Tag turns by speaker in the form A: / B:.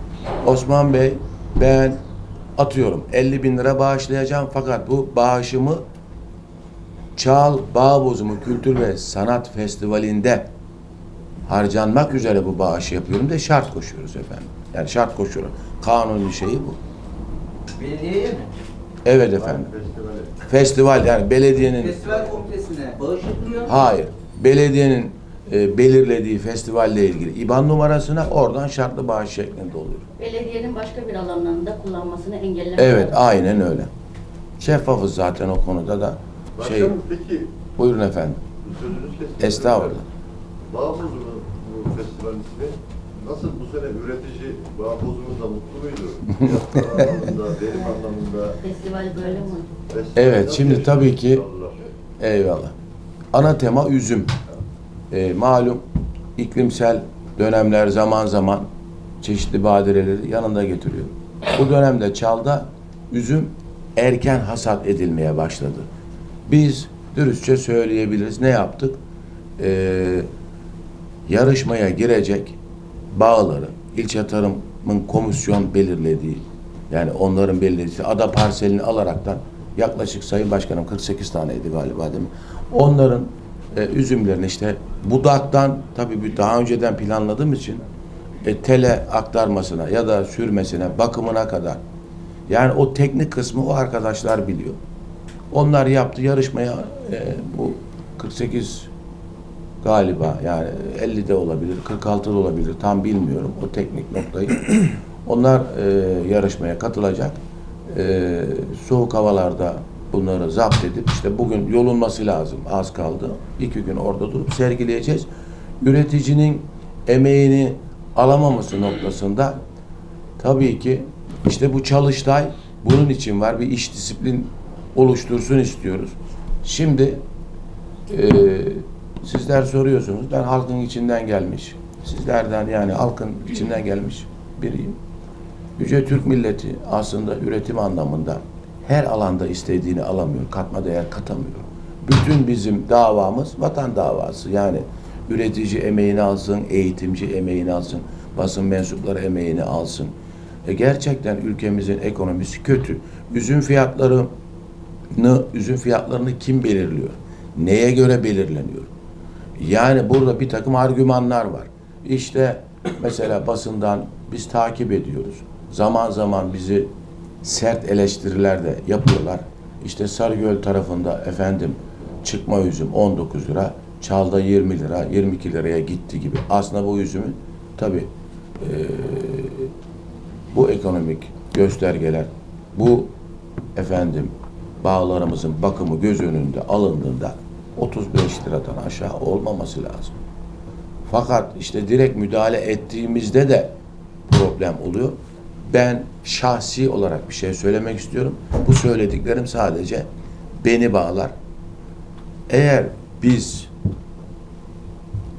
A: Osman Bey ben atıyorum 50 bin lira bağışlayacağım fakat bu bağışımı Çağal Bağ Bozumu Kültür ve Sanat Festivali'nde harcanmak üzere bu bağışı yapıyorum de şart koşuyoruz efendim. Yani şart koşuyorum. Kanuni şeyi bu.
B: Belediyeye mi?
A: Evet efendim.
C: Festivali.
A: Festival yani belediyenin
B: Festival komitesine bağış yapılıyor.
A: hayır. Belediyenin e, belirlediği festivalle ilgili IBAN numarasına oradan şartlı bağış şeklinde oluyor.
D: Belediyenin başka bir alanlarında kullanmasını engellemek
A: Evet aynen öyle. Şeffafız zaten o konuda da. Şey
C: Başkanım peki
A: buyurun efendim.
C: sözünüz kesin.
A: Estağfurullah.
C: Bağ bozumu bu festivalin ismi. Nasıl bu sene üretici bağ bozumunda mutlu muydu? Fiyatlar anlamında, verim anlamında.
D: Festival böyle mi?
C: festival
A: Evet,
C: nasıl
A: şimdi tabii ki-
C: insanlar?
A: Eyvallah. Ana tema üzüm. Ee, malum iklimsel dönemler zaman zaman çeşitli badireleri yanında getiriyor. Bu dönemde Çal'da üzüm erken hasat edilmeye başladı. Biz dürüstçe söyleyebiliriz. Ne yaptık? Ee, yarışmaya girecek bağları, ilçe tarımın komisyon belirlediği, yani onların belirlediği ada parselini alaraktan yaklaşık Sayın Başkanım 48 taneydi galiba değil mi? Onların e, üzümlerini işte budaktan tabii bir daha önceden planladığım için e, tele aktarmasına ya da sürmesine, bakımına kadar yani o teknik kısmı o arkadaşlar biliyor. Onlar yaptı yarışmaya e, bu 48 galiba yani 50 de olabilir, 46 da olabilir tam bilmiyorum o teknik noktayı. Onlar e, yarışmaya katılacak. E, soğuk havalarda bunları zapt edip işte bugün yolunması lazım az kaldı. İki gün orada durup sergileyeceğiz. Üreticinin emeğini alamaması noktasında tabii ki işte bu çalıştay bunun için var. Bir iş disiplin oluştursun istiyoruz. Şimdi e, sizler soruyorsunuz. Ben halkın içinden gelmiş. Sizlerden yani halkın içinden gelmiş biriyim. Yüce Türk milleti aslında üretim anlamında her alanda istediğini alamıyor. Katma değer katamıyor. Bütün bizim davamız vatan davası. Yani üretici emeğini alsın, eğitimci emeğini alsın, basın mensupları emeğini alsın. E gerçekten ülkemizin ekonomisi kötü. Üzüm fiyatlarını, üzüm fiyatlarını kim belirliyor? Neye göre belirleniyor? Yani burada bir takım argümanlar var. İşte mesela basından biz takip ediyoruz. Zaman zaman bizi sert eleştiriler de yapıyorlar. İşte Sarıgöl tarafında efendim çıkma üzüm 19 lira, çalda 20 lira, 22 liraya gitti gibi. Aslında bu üzümün tabi bu ekonomik göstergeler, bu efendim bağlarımızın bakımı göz önünde alındığında 35 liradan aşağı olmaması lazım. Fakat işte direkt müdahale ettiğimizde de problem oluyor. Ben şahsi olarak bir şey söylemek istiyorum. Bu söylediklerim sadece beni bağlar. Eğer biz